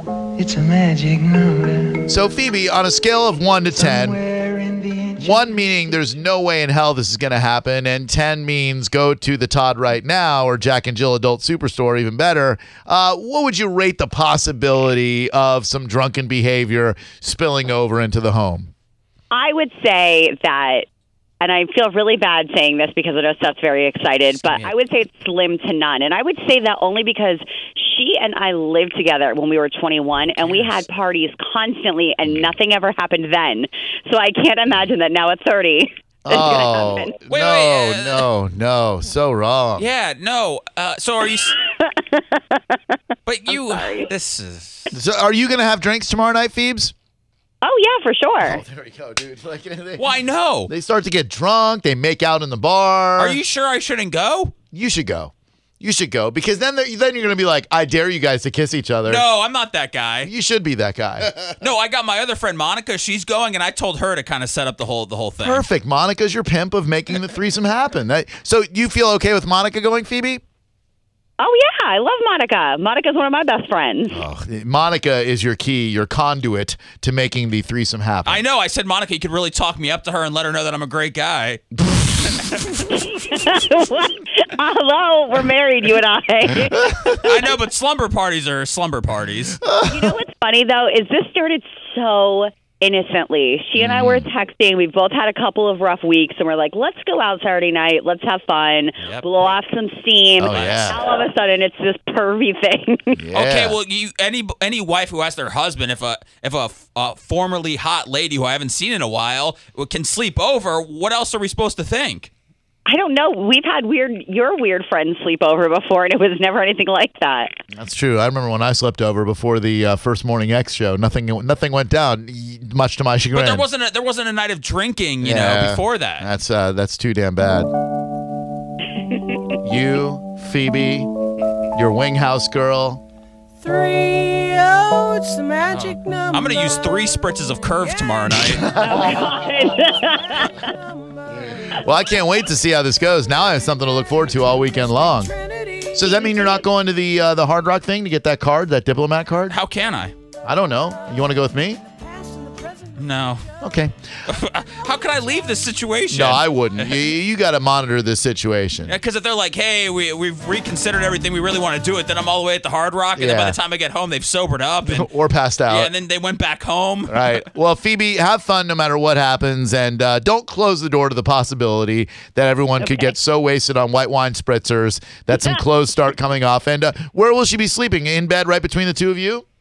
It's a magic number. So Phoebe, on a scale of one to ten, Where in the ancient one meaning there's no way in hell this is gonna happen, and ten means go to the Todd right now or Jack and Jill Adult Superstore, even better. Uh, what would you rate the possibility of some drunken behavior spilling over into the home? I would say that, and I feel really bad saying this because I know Seth's very excited, but I would say it's slim to none. And I would say that only because she and I lived together when we were 21 and we had parties constantly and nothing ever happened then. So I can't imagine that now at 30. it's gonna Oh happen. no, Wait, wait, uh, no, no! So wrong. Yeah, no. Uh, so are you? s- but you. This is. So are you gonna have drinks tomorrow night, Phoebes? Oh, yeah, for sure. There we go, dude. Like, they, Why no? They start to get drunk. They make out in the bar. Are you sure I shouldn't go? You should go. You should go because then they're- then you're gonna be like, I dare you guys to kiss each other. No, I'm not that guy. you should be that guy. No, I got my other friend Monica. She's going, and I told her to kind of set up the whole the whole thing. Perfect. Monica's your pimp of making the threesome happen. That- so you feel okay with Monica going, Phoebe? Oh yeah, I love Monica. Monica's one of my best friends. Oh, Monica is your key, your conduit to making the threesome happen. I know. I said Monica, you could really talk me up to her and let her know that I'm a great guy. What? Hello, we're married, you and I. I know, but slumber parties are slumber parties. You know what's funny though is this started so innocently. She and I were Mm. texting. We've both had a couple of rough weeks, and we're like, "Let's go out Saturday night. Let's have fun, Yep. blow off some steam." Oh, yeah. And All of a sudden, it's this pervy thing. Yeah. Okay, well, you any any wife who asks their husband if a if a, a formerly hot lady who I haven't seen in a while can sleep over, what else are we supposed to think? I don't know. We've had weird, your weird friend sleepover before, and it was never anything like that. That's true. I remember when I slept over before the uh, first morning X show. Nothing, nothing went down, y- much to my chagrin. But there wasn't a, there wasn't a night of drinking, you know, Yeah. before that. That's uh, that's too damn bad. you, Phoebe, your wing house girl. Three oh, it's the magic Um, number. I'm gonna use three spritzes of Curve tomorrow night. Well, I can't wait to see how this goes. Now I have something to look forward to all weekend long. So does that mean you're not going to the uh, the Hard Rock thing to get that card, that diplomat card? How can I? I don't know. You want to go with me? No. Okay. How could I leave this situation? No, I wouldn't. You, you got to monitor this situation. Because if they're like, "Hey, we we've reconsidered everything. We really want to do it," then I'm all the way at the Hard Rock, and then by Yeah. the time I get home, they've sobered up, and Or passed out. yeah, and then they went back home. Right. Well, Phoebe, have fun no matter what happens, and uh, don't close the door to the possibility that everyone could get so wasted on white wine spritzers that some clothes start coming off. And uh, where will she be sleeping? In bed, right between the two of you?